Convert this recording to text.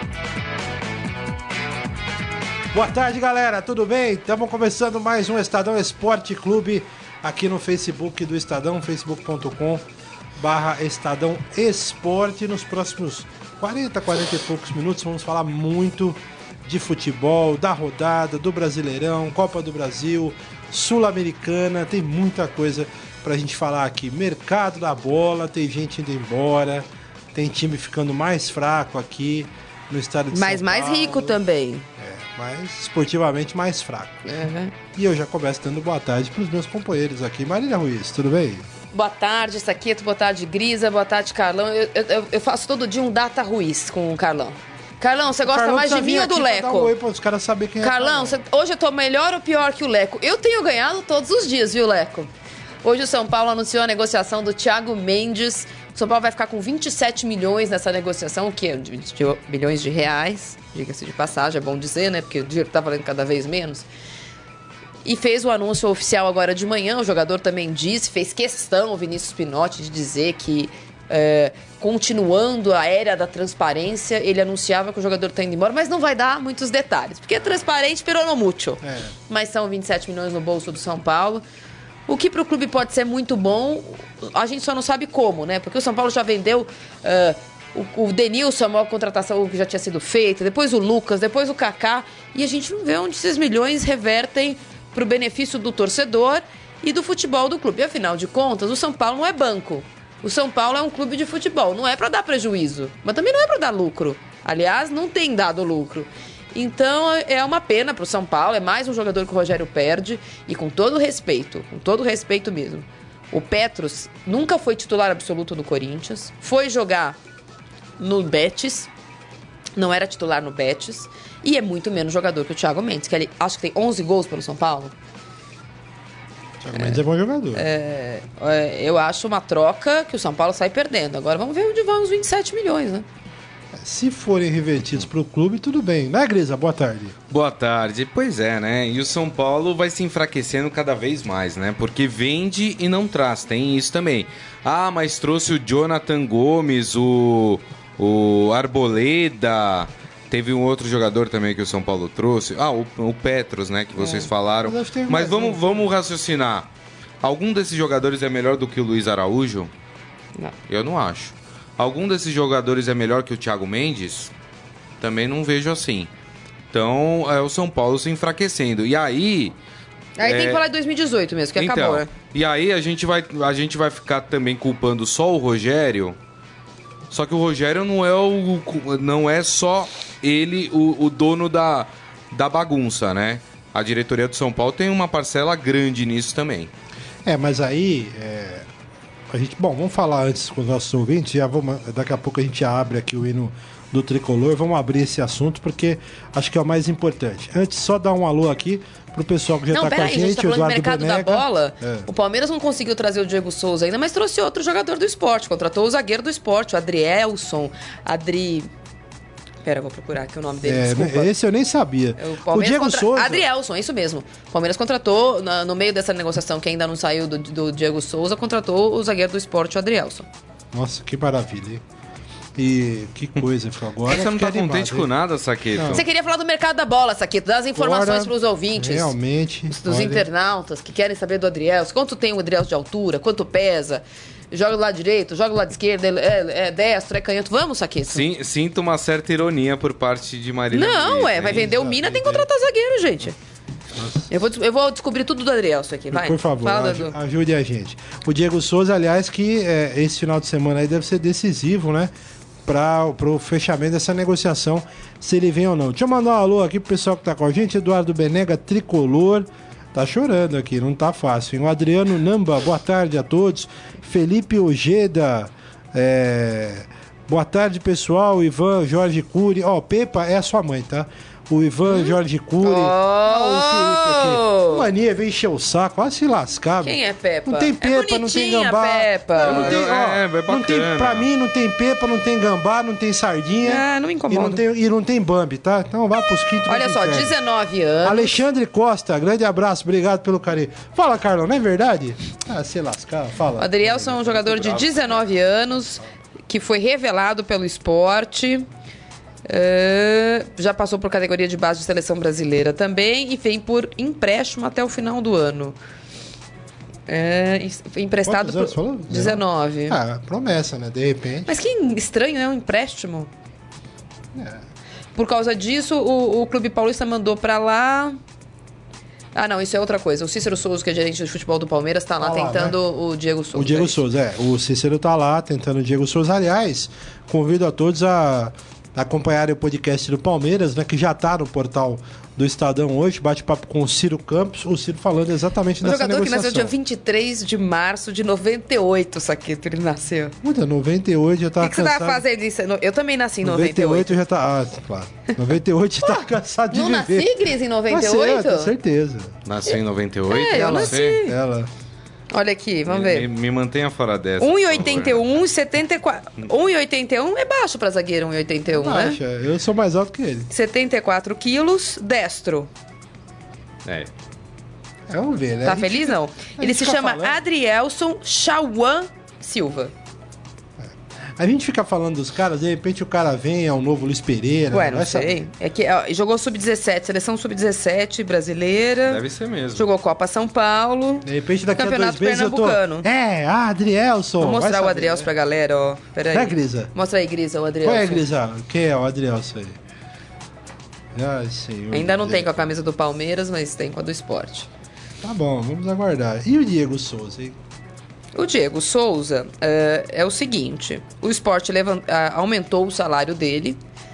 Boa tarde, galera. Tudo bem? Estamos começando mais um Estadão Esporte Clube aqui no Facebook do Estadão, facebook.com barra Estadão Esporte. Nos próximos 40, 40 e poucos minutos vamos falar muito de futebol, da rodada, do Brasileirão, Copa do Brasil, Sul-Americana, tem muita coisa pra gente falar aqui. Mercado da bola, tem gente indo embora, tem time ficando mais fraco aqui no estado de Mas São mais Paulo. rico também. É, mas esportivamente mais fraco. Uhum. E eu já começo dando boa tarde pros meus companheiros aqui. Marília Ruiz, tudo bem? Boa tarde, Saqueto. Boa tarde, Grisa. Boa tarde, Carlão. Eu, eu- eu faço todo dia um data Ruiz com o Carlão. Carlão, você gosta Carlão mais de mim ou do pra Leco? um oi para os caras saberem quem é Carlão, hoje eu tô melhor ou pior que o Leco? Eu tenho ganhado todos os dias, viu, Leco? Hoje o São Paulo anunciou a negociação do Thiago Mendes. O São Paulo vai ficar com 27 milhões nessa negociação, o que de 20 bilhões de reais. Diga-se de passagem, é bom dizer, né? Porque o dinheiro tá valendo cada vez menos. E fez o anúncio oficial agora de manhã. O jogador também disse, fez questão, o Vinícius Pinotti, de dizer que, é, continuando a era da transparência, ele anunciava que o jogador está indo embora, mas não vai dar muitos detalhes, porque é transparente, pero no mucho. É. Mas são 27 milhões no bolso do São Paulo. O que para o clube pode ser muito bom, a gente só não sabe como, né? Porque o São Paulo já vendeu ah, o, o Denilson, a maior contratação que já tinha sido feita, depois o Lucas, depois o Kaká, e a gente não vê onde esses milhões revertem para o benefício do torcedor e do futebol do clube. E, afinal de contas, o São Paulo não é banco. O São Paulo é um clube de futebol, não é para dar prejuízo, mas também não é para dar lucro. Aliás, não tem dado lucro. Então é uma pena pro São Paulo, é mais um jogador que o Rogério perde e com todo respeito, com todo respeito mesmo. O Petros nunca foi titular absoluto do Corinthians, foi jogar no Betis, não era titular no Betis e é muito menos jogador que o Thiago Mendes, que ele acho que tem 11 gols pelo São Paulo. Thiago Mendes é bom jogador. É, eu acho uma troca que o São Paulo sai perdendo. Agora vamos ver onde vão os 27 milhões, né? Se forem revertidos pro clube, tudo bem. Né, Grisa? Boa tarde. Boa tarde. Pois é, né? E o São Paulo vai se enfraquecendo cada vez mais, né? Porque vende e não traz, tem isso também. Ah, mas trouxe o Jonathan Gomes, o, o Arboleda. Teve um outro jogador também que o São Paulo trouxe. Ah, o, o Petros, né? Que vocês falaram. mas Mas vamos, vamos raciocinar. Algum desses jogadores é melhor do que o Luiz Araújo? Não. Eu não acho. Algum desses jogadores é melhor que o Thiago Mendes? Também não vejo assim. Então, é o São Paulo se enfraquecendo. E aí, Aí tem É. que falar de 2018 mesmo, que então, acabou, né? e aí a gente vai a gente vai ficar também culpando só o Rogério. Só que o Rogério não é o não é só ele o, o dono da, da bagunça, né? A diretoria do São Paulo tem uma parcela grande nisso também. É, mas aí. é, a gente, bom, vamos falar antes com os nossos ouvintes. Já vamos, daqui a pouco a gente abre aqui o hino do tricolor. Vamos abrir esse assunto porque acho que é o mais importante. Antes, só dar um alô aqui pro pessoal que já Não, tá com a peraí, a gente gente, tá falando do Eduardo mercado Beneca. da bola. É. O Palmeiras não conseguiu trazer o Diego Souza ainda, mas trouxe outro jogador do esporte. Contratou o zagueiro do esporte, o Adrielson. Adri. Pera, eu vou procurar aqui o nome dele, É, desculpa. esse eu nem sabia. O, O, Palmeiras Diego contra... Souza. Adrielson, é isso mesmo. O Palmeiras contratou, na- no meio dessa negociação que ainda não saiu do, do Diego Souza, contratou o zagueiro do esporte, o Adrielson. Nossa, que maravilha, hein? E que coisa, ficou agora. Você não tá contente animado, com hein? nada, Saqueto? Não. Você queria falar do mercado da bola, Saquito, das informações para os ouvintes. Realmente. dos olha, internautas que querem saber do Adrielson. Quanto tem o Adrielson de altura? Quanto pesa? Joga do lado direito, joga do lado esquerdo, é, é destro, é canhoto. Vamos, Saquito? Sim, sinto uma certa ironia por parte de Marília. Não, Luiz, é, vai vender o Mina, tem que contratar zagueiro, gente. Eu vou, eu vou descobrir tudo do Adrielson aqui, vai. Por favor, Fala, aj- ajude a gente. O Diego Souza, aliás, que é, esse final de semana aí deve ser decisivo, né? Para o fechamento dessa negociação, se ele vem ou não. Deixa eu mandar um alô aqui pro pessoal que tá com a gente. Eduardo Benega, tricolor. Tá chorando aqui, não tá fácil. hein? O Adriano Namba, boa tarde a todos. Felipe Ojeda, é, Boa tarde, pessoal. Ivan Jorge Cury. Ó, Pepa é a sua mãe, tá? O Ivan Jorge Cury. Ah, o Felipe aqui. Mania, vem encher o saco. Olha se lascar. Quem é Pepa? Não tem Pepa, é não tem gambá. Pepa. Não tem, ó, É, é não tem, pra mim não tem Pepa, não tem gambá, não tem sardinha. Ah, não me E incomoda. não tem, e não tem Bambi, tá? Então vá pros quintos. Olha só, inferno. 19 anos. Alexandre Costa, grande abraço, obrigado pelo carinho. Fala, Carlão, não é verdade? Ah, se lascar, O fala. Adrielson é um jogador de 19 anos que foi revelado pelo esporte. É, já passou por categoria de base de seleção brasileira também e vem por empréstimo até o final do ano. É, emprestado Quantos por falou? 19. Ah, promessa, né? De repente. Mas que estranho, né? Um empréstimo. É. Por causa disso, o, o Clube Paulista mandou pra lá. Ah, não, isso é outra coisa. O Cícero Souza, que é gerente de futebol do Palmeiras, tá lá Tá lá, tentando o Diego Souza. O Diego É. Souza, é. O Cícero tá lá tentando o Diego Souza. Aliás, convido a todos a acompanharem o podcast do Palmeiras, né? Que já tá no portal do Estadão hoje. Bate-papo com o Ciro Campos. O Ciro falando exatamente O dessa jogador que negociação. nasceu dia 23 de março de 98, Saqueto, ele nasceu. Puta, 98 já O tava que, que você tava fazendo isso? Eu também nasci em 98 98. já tá. Ah, claro. 98 já tá cansado de Não viver. nasci, Gris, em 98? Nasceu, tenho certeza. Nasceu em 98? É, eu Ela- nasci. Ela. Olha aqui, vamos Me, ver. me mantenha fora dessa. 1,81 e 74. 1,81 é baixo pra zagueiro, 1,81, né? Acha, eu sou mais alto que ele. 74 quilos, destro. É. É, Vamos ver, né? Tá A gente feliz, fica- não? a Ele gente se fica chama falando- Adrielson Chauan Silva. A gente fica falando dos caras, de repente o cara vem, é o novo Luiz Pereira. Ué, não vai sei. saber. É que ó, jogou sub-17, seleção sub-17 brasileira. Deve ser mesmo. Jogou Copa São Paulo. De repente daqui a Campeonato dois meses eu tô... Pernambucano. É, ah, Adrielson. Vou mostrar o Adrielson né? pra galera, ó. Pera aí. Né, Grisa? Mostra aí, Grisa, o Adrielson. Qual é, Grisa? Quem é o Adrielson aí? Ai, senhor. Ainda não tem com a camisa do Palmeiras, mas tem com a do esporte. Tá bom, vamos aguardar. E o Diego Souza, hein? O Diego Souza é, é o seguinte: o esporte levan- ah, aumentou o salário dele